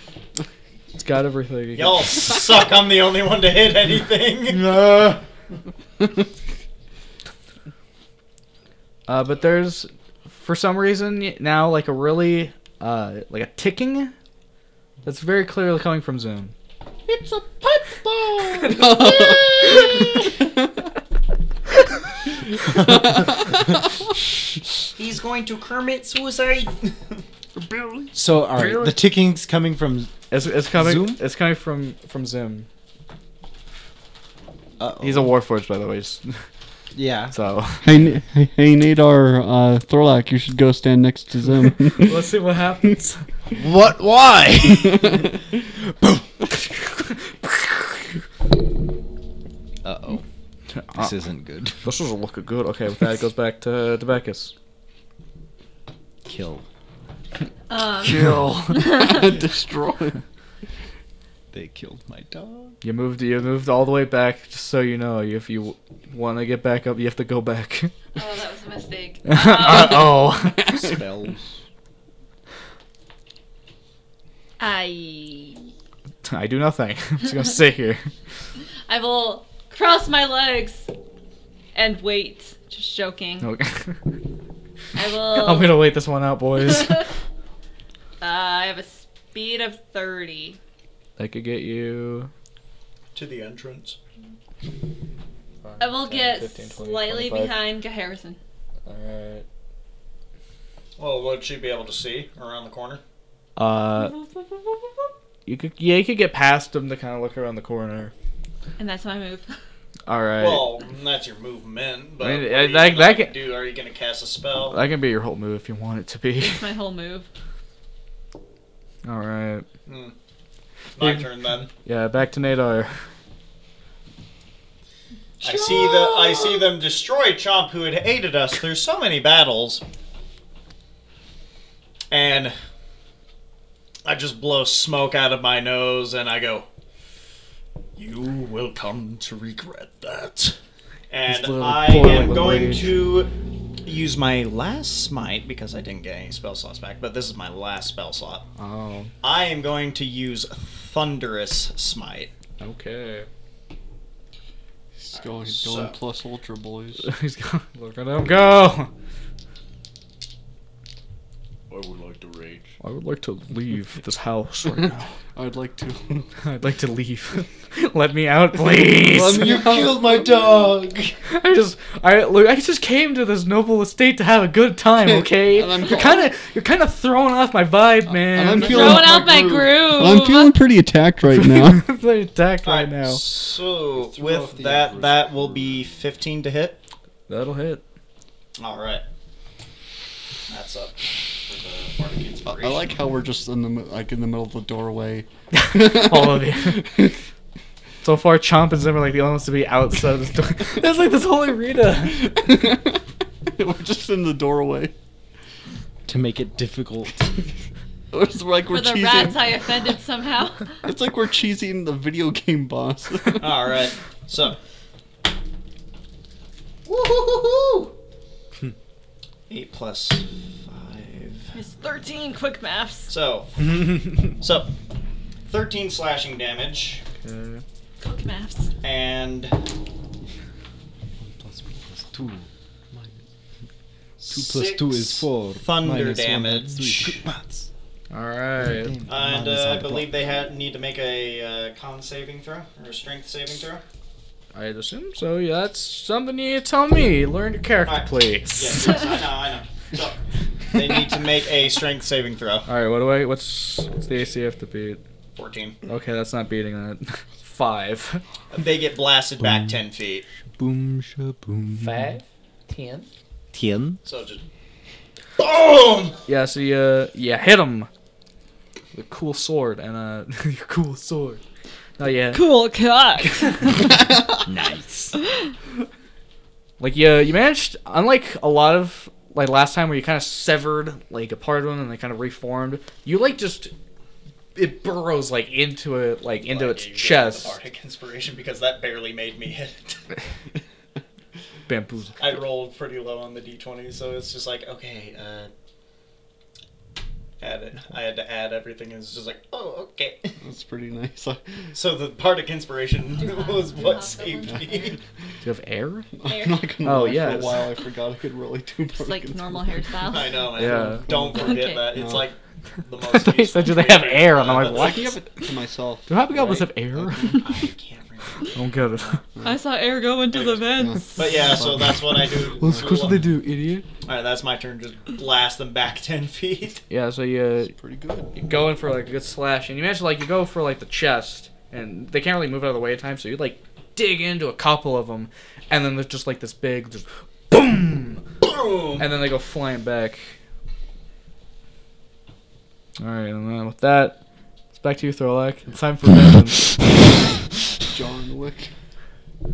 it's got everything. Y'all suck. I'm the only one to hit anything. Uh, but there's, for some reason, now like a really, uh, like a ticking, that's very clearly coming from Zoom. He's going to Kermit suicide. So, all right, the ticking's coming from. It's, it's coming. Zoom? It's coming from from Zoom. Uh, He's a Warforged, by the way. s- yeah. So Hey, N- hey, hey Nadar, uh, Thorlak, you should go stand next to Zim. let's see what happens. What? Why? uh oh, this isn't good. This doesn't look good. Okay, with that it goes back to Debacus. Kill. Um, Oh, Destroy. They killed my dog. You moved. You moved all the way back. Just so you know, if you want to get back up, you have to go back. oh, that was a mistake. uh oh. Spells. I I do nothing. I'm just gonna sit here. I will cross my legs and wait. Just joking. Okay. I will. Oh. I'm gonna wait this one out, boys. uh, I have a speed of thirty. That could get you. to the entrance. I will get slightly behind Harrison. Alright. Well, would she be able to see around the corner? Uh, you could yeah, you could get past him to kind of look around the corner. And that's my move. All right, Well, that's your movement, but I mean, what I- are you that- gonna that can- do? Are you gonna cast a spell? that can be your whole move if you want it to be. It's my whole move. All right, Hmm. My turn then. yeah, back to Nadar. I see the I see them destroy Chomp, who had aided us through so many battles, and I just blow smoke out of my nose, and I go, "You will come to regret that." And He's literally I boiling am with going rage. to use my last smite because I didn't get any spell slots back, but this is my last spell slot. Oh, I am going to use thunderous smite. okay. He's going, So- going plus ultra, boys. He's gone. Look at him go. I would like to rage. I would like to leave this house right now. I'd like to. I'd like to leave. Let me out, please. You killed my dog. I just, I look, I just came to this noble estate to have a good time, okay? And I'm you're kind of, you're kind of throwing off my vibe, man. I'm feeling- Throwing Throwing out out my groove. I'm feeling pretty attacked right now. I'm feeling attacked right Alright, now. So Throw off with the that, average. that will be 15 to hit. That'll hit. All right, that's up. For the bardic I inspiration. like how we're just in the mi- like in the middle of the doorway. All of you. So far, Chomp and Zim are like the only ones to be outside of this door. That's like this whole arena. we're just in the doorway. To make it difficult. It's like we're For the cheesing. rats I offended somehow. It's like we're cheesing the video game boss. All right, so. Eight plus five. It's thirteen quick maths. So, so, 13 slashing damage, Quick maths. and plus one plus two. Two plus two is six four. Thunder minus one damage. is three. Good maths. All right. And Minus uh, I one believe they had need to make a uh, con saving throw or a strength saving throw. I assume so. Yeah, that's something you need to tell me. Learn your character, Alright. please. Yes, yes, I know, I know. So they need to make a strength saving throw. All right. What do I? What's what's the AC I have to beat? 14. Okay, that's not beating that. Five. They get blasted Mm. back 10 feet. Boom shaboom. Five, ten. Tien. So just. Boom! Yeah. So you uh, yeah hit him. The cool sword and uh, your cool sword. No, yeah. Cool cock. Nice. Like yeah, you managed. Unlike a lot of like last time where you kind of severed like a part of them and they kind of reformed. You like just it burrows like into it like into Like, its you gave me the chest. bardic inspiration because that barely made me hit. Bamboozle. I rolled pretty low on the d20, so it's just like, okay, uh. add it. I had to add everything, and it's just like, oh, okay. That's pretty nice. I, So the bardic inspiration was do what have saved someone me. Do you have air? I'm not gonna Oh, lie, for yes. a while I forgot I could really do Just like bargains. normal hairstyles. I know, man. Yeah. Don't forget Okay. that. It's No. like the most. They said, "Do they have air?" And I'm like, I what? can give it to myself. uh, Do hobgoblins right? have air? I can't remember. I don't get it. I saw air go into the vents. But yeah, so that's what I do. Well, of course they do, idiot. All right, that's my turn. Just blast them back ten feet. Yeah, so you, uh, Pretty good. you go in for like a good slash, and you imagine like you go for like the chest, and they can't really move out of the way in time, so you like dig into a couple of them, and then there's just like this big, just boom, Boom. and then they go flying back. All right, and then with that, it's back to you, Thorlak. It's time for vengeance. John Wick.